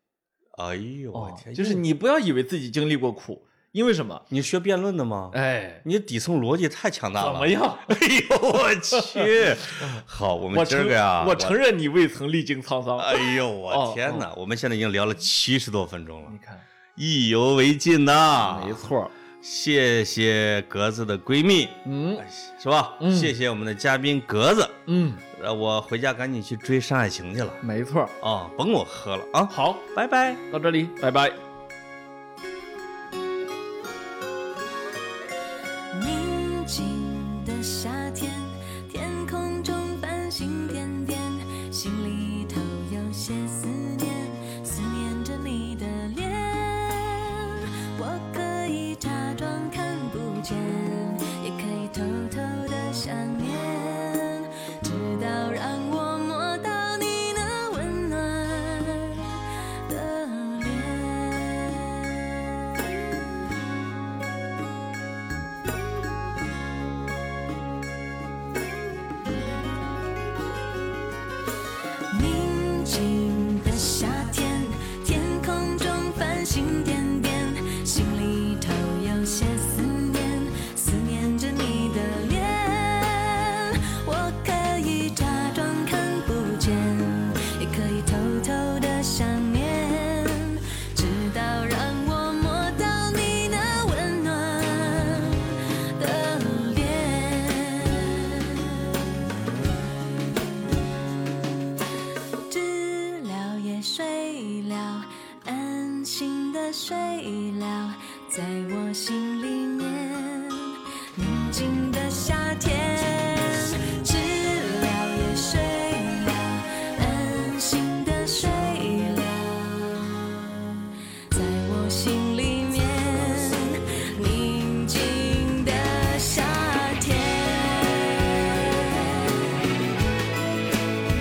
哎呦啊、我天！就是你不要以为自己经历过苦，因为什么？你学辩论的吗？哎，你底层逻辑太强大怎了。么？样？ 哎呦我 去！好，我我们今承儿个呀，我承认你未曾历经沧桑。哎呦哦我天哪！我们现在已经聊了七十多分钟了你，看，意犹未尽呐。没错，谢谢格子的闺蜜，嗯是吧？嗯谢谢我们的嘉宾格子，嗯，呃，我回家赶紧去追《山海情》去了没错。啊！甭我喝了啊！好，拜拜。到这里，拜拜。宁静的夏天，天空中繁星点点，心里头有些思念，思念着你的脸。我可以假装看不见，也可以偷偷的想念，直到让我摸到你那温暖的脸。宁静的夏天，天空中繁星点点，心里头有些思念，思念着你的脸。我可以假装看不见，也可以偷偷的想念，直到让我摸到你那温暖的脸。知了也睡了，安心的睡了，在我心里面，宁静的夏天。知了也睡了，安心的睡了。在我心里面，宁静的夏天。